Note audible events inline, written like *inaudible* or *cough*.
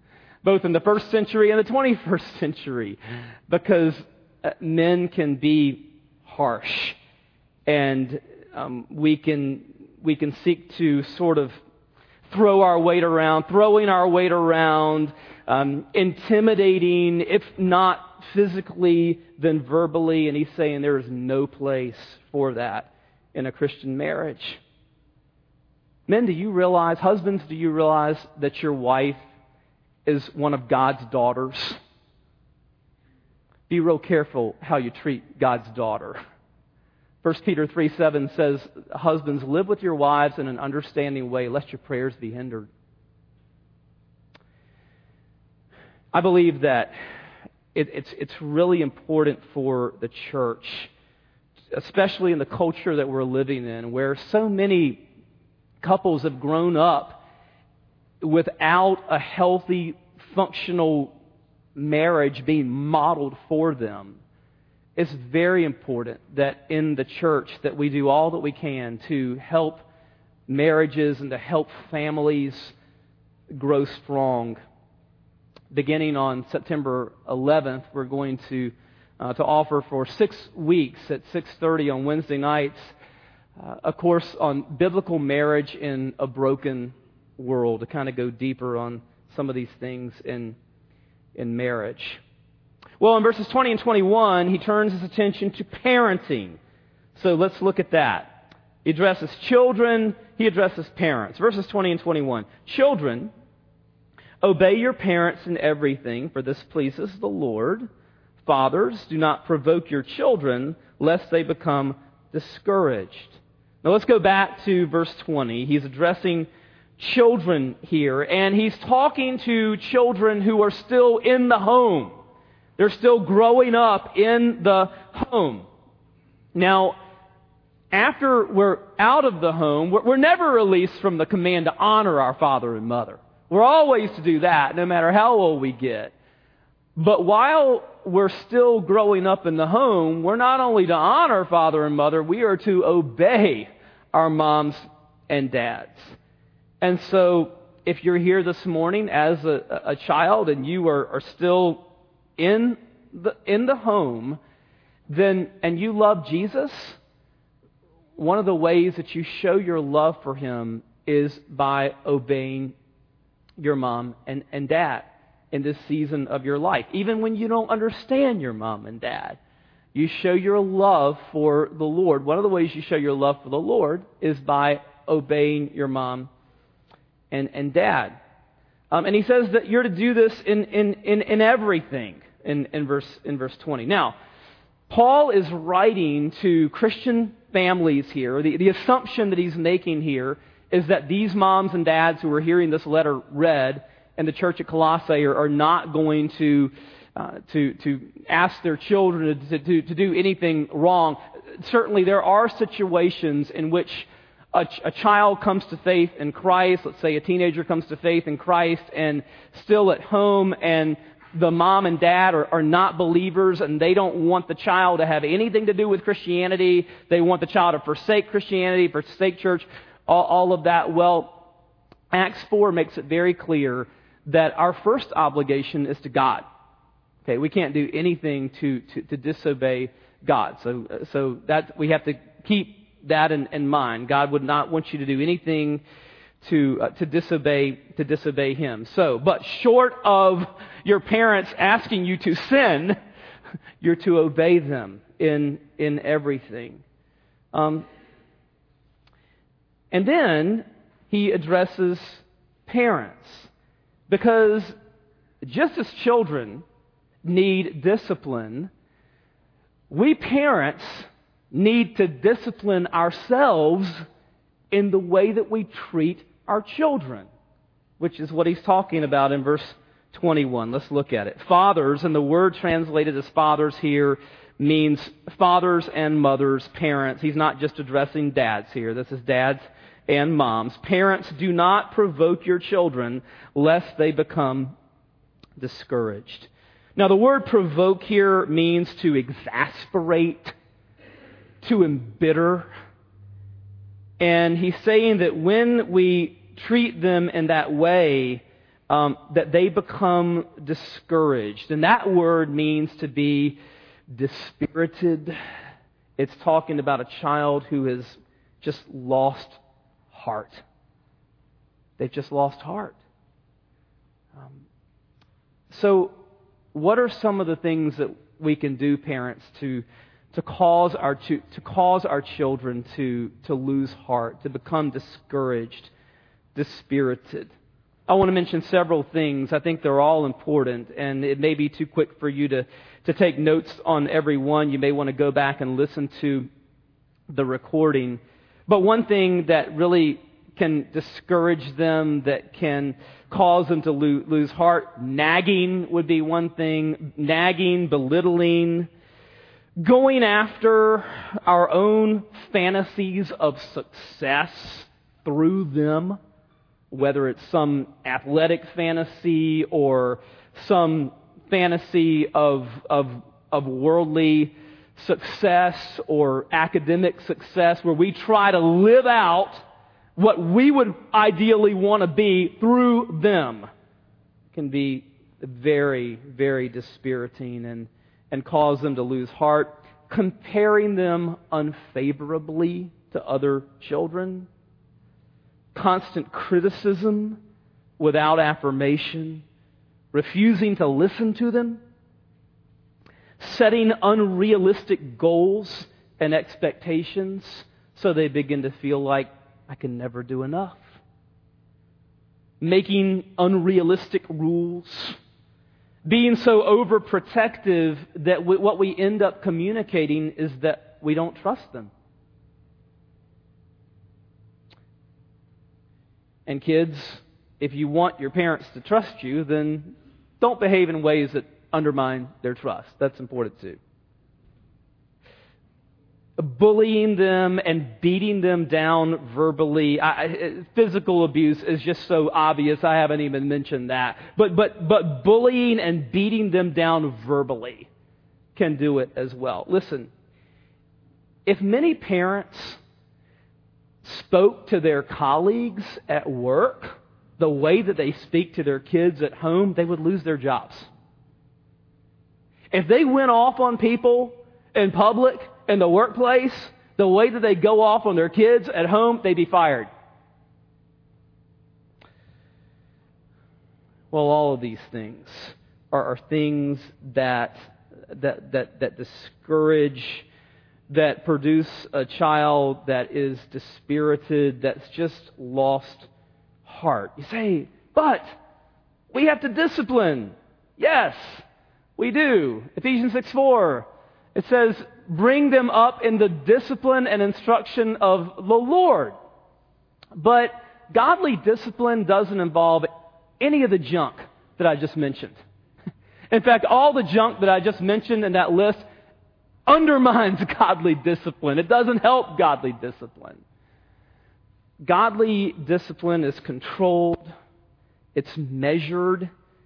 both in the first century and the 21st *laughs* century, because uh, men can be harsh, and um, we can we can seek to sort of throw our weight around, throwing our weight around, um, intimidating, if not physically, then verbally. And he's saying there is no place for that in a Christian marriage. Men, do you realize, husbands, do you realize that your wife is one of God's daughters? Be real careful how you treat God's daughter. 1 Peter 3 7 says, Husbands, live with your wives in an understanding way, lest your prayers be hindered. I believe that it, it's, it's really important for the church, especially in the culture that we're living in, where so many couples have grown up without a healthy, functional marriage being modeled for them. It's very important that in the church that we do all that we can to help marriages and to help families grow strong beginning on September 11th, we're going to uh, to offer for six weeks at 6:30 on Wednesday nights, uh, a course on biblical marriage in a broken world to kind of go deeper on some of these things in in marriage. Well, in verses 20 and 21, he turns his attention to parenting. So let's look at that. He addresses children, he addresses parents. Verses 20 and 21. Children, Obey your parents in everything, for this pleases the Lord. Fathers, do not provoke your children, lest they become discouraged. Now let's go back to verse 20. He's addressing children here, and he's talking to children who are still in the home. They're still growing up in the home. Now, after we're out of the home, we're never released from the command to honor our father and mother. We're always to do that, no matter how old we get. But while we're still growing up in the home, we're not only to honor father and mother, we are to obey our moms and dads. And so, if you're here this morning as a, a child and you are, are still in the, in the home, then, and you love Jesus, one of the ways that you show your love for him is by obeying your mom and, and dad in this season of your life. Even when you don't understand your mom and dad, you show your love for the Lord. One of the ways you show your love for the Lord is by obeying your mom and, and dad. Um, and he says that you're to do this in, in, in, in everything in, in, verse, in verse 20. Now, Paul is writing to Christian families here. The, the assumption that he's making here is that these moms and dads who are hearing this letter read in the church at Colossae are, are not going to, uh, to, to ask their children to, to, to do anything wrong. Certainly, there are situations in which a, a, child comes to faith in Christ, let's say a teenager comes to faith in Christ and still at home and the mom and dad are, are not believers and they don't want the child to have anything to do with Christianity. They want the child to forsake Christianity, forsake church, all, all of that. Well, Acts 4 makes it very clear that our first obligation is to God. Okay, we can't do anything to, to, to disobey God. So, so that, we have to keep that in, in mind. God would not want you to do anything to, uh, to disobey, to disobey Him. So, but short of your parents asking you to sin, *laughs* you're to obey them in, in everything. Um, and then he addresses parents. Because just as children need discipline, we parents need to discipline ourselves in the way that we treat our children, which is what he's talking about in verse 21. Let's look at it. Fathers, and the word translated as fathers here means fathers and mothers, parents. He's not just addressing dads here. This is dads and moms. Parents, do not provoke your children lest they become discouraged. Now, the word provoke here means to exasperate, to embitter. And he's saying that when we treat them in that way, um, that they become discouraged. And that word means to be dispirited. It's talking about a child who has just lost heart. They've just lost heart. Um, so, what are some of the things that we can do, parents, to to cause our to, to cause our children to to lose heart, to become discouraged, dispirited? I want to mention several things. I think they're all important, and it may be too quick for you to, to take notes on every one. You may want to go back and listen to the recording. But one thing that really can discourage them, that can cause them to lose heart, nagging would be one thing. Nagging, belittling, going after our own fantasies of success through them, whether it's some athletic fantasy or some fantasy of, of, of worldly success or academic success where we try to live out what we would ideally want to be through them can be very, very dispiriting and, and cause them to lose heart. Comparing them unfavorably to other children, constant criticism without affirmation, refusing to listen to them setting unrealistic goals and expectations so they begin to feel like I can never do enough. Making unrealistic rules being so overprotective that we, what we end up communicating is that we don't trust them. And kids, if you want your parents to trust you, then don't behave in ways that undermine their trust. That's important too bullying them and beating them down verbally. I, physical abuse is just so obvious. I haven't even mentioned that. But, but, but bullying and beating them down verbally can do it as well. Listen, if many parents spoke to their colleagues at work the way that they speak to their kids at home, they would lose their jobs. If they went off on people in public, in the workplace, the way that they go off on their kids at home, they'd be fired. Well, all of these things are, are things that, that, that, that discourage, that produce a child that is dispirited, that's just lost heart. You say, but we have to discipline. Yes, we do. Ephesians 6 4. It says, bring them up in the discipline and instruction of the Lord. But godly discipline doesn't involve any of the junk that I just mentioned. In fact, all the junk that I just mentioned in that list undermines *laughs* godly discipline. It doesn't help godly discipline. Godly discipline is controlled, it's measured,